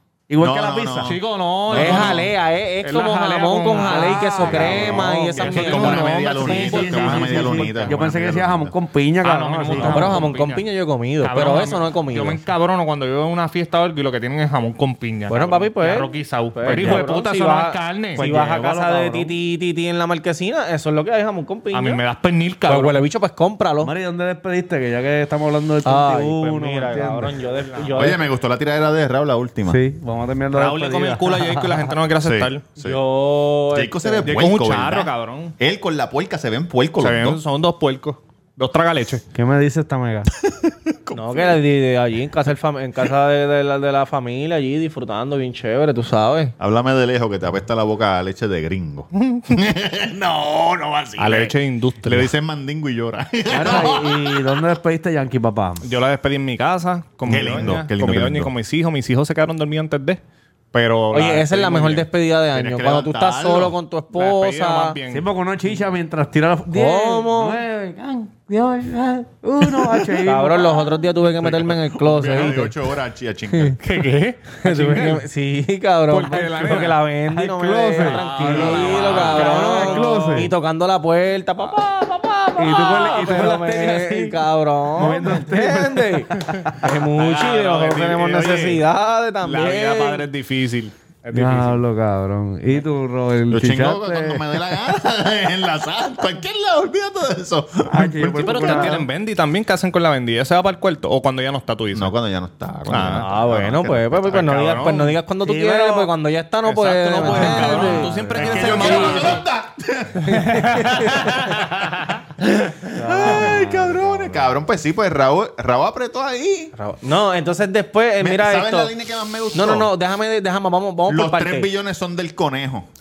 Igual No, que la no, pizza. no. Chico, no. es no, no. jalea, eh, es, es Es la como jalea jamón con con- jalea y queso Ah, crema cabrón, y esas que eso es mierdas. como una No, media sí, lunita, sí, es como sí, una sí, media sí. lunita. Yo pensé que decía jamón con piña, Ah, no, cabrón. a mí no me así. gusta. No, pero Jamón jamón con con piña. piña yo he comido. Cabrón, Pero a eso mí- no he comido. Yo me encabrono cuando yo veo una fiesta o algo y lo que tienen es jamón con piña. Bueno, cabrón. papi, pues- Y arroz guisado. Pues, Pero hijo de cabrón, puta, si eso vas- no es carne. Si Pues vas a llévalo, casa de cabrón. Titi, Titi en la marquesina, eso es lo que hay, jamón con piña. A mí me das pernil, Pues cabrón. huele bicho, pues cómpralo. Mari, ¿dónde despediste? Que ya que estamos hablando del Ay, 31, pues ¿me mira, entiendes? cabrón, yo de- yo Oye, de- me gustó la tiradera de Raúl, la última. Sí, vamos a terminar la Raúl le come el culo a Jayco y la gente no lo quiere Sí, aceptar. sí. yo... este, Jayco se ve Jayco es puerco, un charro, ¿verdad? cabrón. Él con la puerca se ven puerco O sea, los dos. son dos puercos. Dos tragaleches. ¿Qué me dice esta mega? No, que de, de allí en casa, del fam- en casa de, de la, de la familia, allí disfrutando bien chévere, tú sabes. Háblame de lejos que te apesta la boca a leche de gringo. no, no así. eh. A la leche de industria. Le dicen mandingo y llora. Mara, ¿y, y dónde despediste a Yankee, papá? Yo la despedí en mi casa, con Qué mi lindo, doña, qué lindo, con mi qué doña y lindo. con mis hijos. Mis hijos se quedaron dormidos antes de. Pero Oye, esa es despedí la muy mejor bien. despedida de Tienes año. que Cuando tú estás levantarlo. solo con tu La despedida esposa. más bien. Sí, porque uno chicha mientras tira la... ¿Cómo? 9, 10, 1, H. Cabrón, los otros días tuve que meterme en el closet. Viaje de ¿viste? ocho horas a chi- a chingar. ¿Qué? qué? Tuve que- Sí, cabrón. Porque la nena- Porque la vendí Al no me closet. deja tranquilo, Cabrón, al cabrón. closet. Y tocando la puerta, papá, papá, papá. Y tú con la- y tú con Pero las me- tetas así, Cabrón. moviendo las tetas. ¿Entiendes? Es mucho y nosotros tenemos Oye, necesidades La vida padre también. es difícil. Es difícil. Diablo, cabrón. ¿Y tú, Robert? Lo chingo chichaste? cuando me dé la gana en la sal. Cualquier lado, olvídate de eso. Ay, chico, por Sí, pero tu ustedes culpa. tienen Bendy también. ¿Qué hacen con la Bendy? ¿Ella se va para el cuarto? ¿O cuando ya no está tú dices? No, cuando ya no está. cuando ya no está, Ah, bueno, cabrón, que- pues, pues, pues, no cabrón. digas, pues no digas cuando tú Sí, quieres, pero- porque cuando ya está no Exacto, puedes. no puedes, ¿entiendes? cabrón. Tú siempre quieres Yo ser quiero cuando no más. está. Ay, cabrones. Cabrón, pues sí, pues Raúl, Raúl apretó ahí. No, entonces después, eh, Me- mira ¿Sabes esto. la línea que más me gustó? No, no, no, déjame, déjame, vamos, vamos por Los partes. 3 billones son del conejo.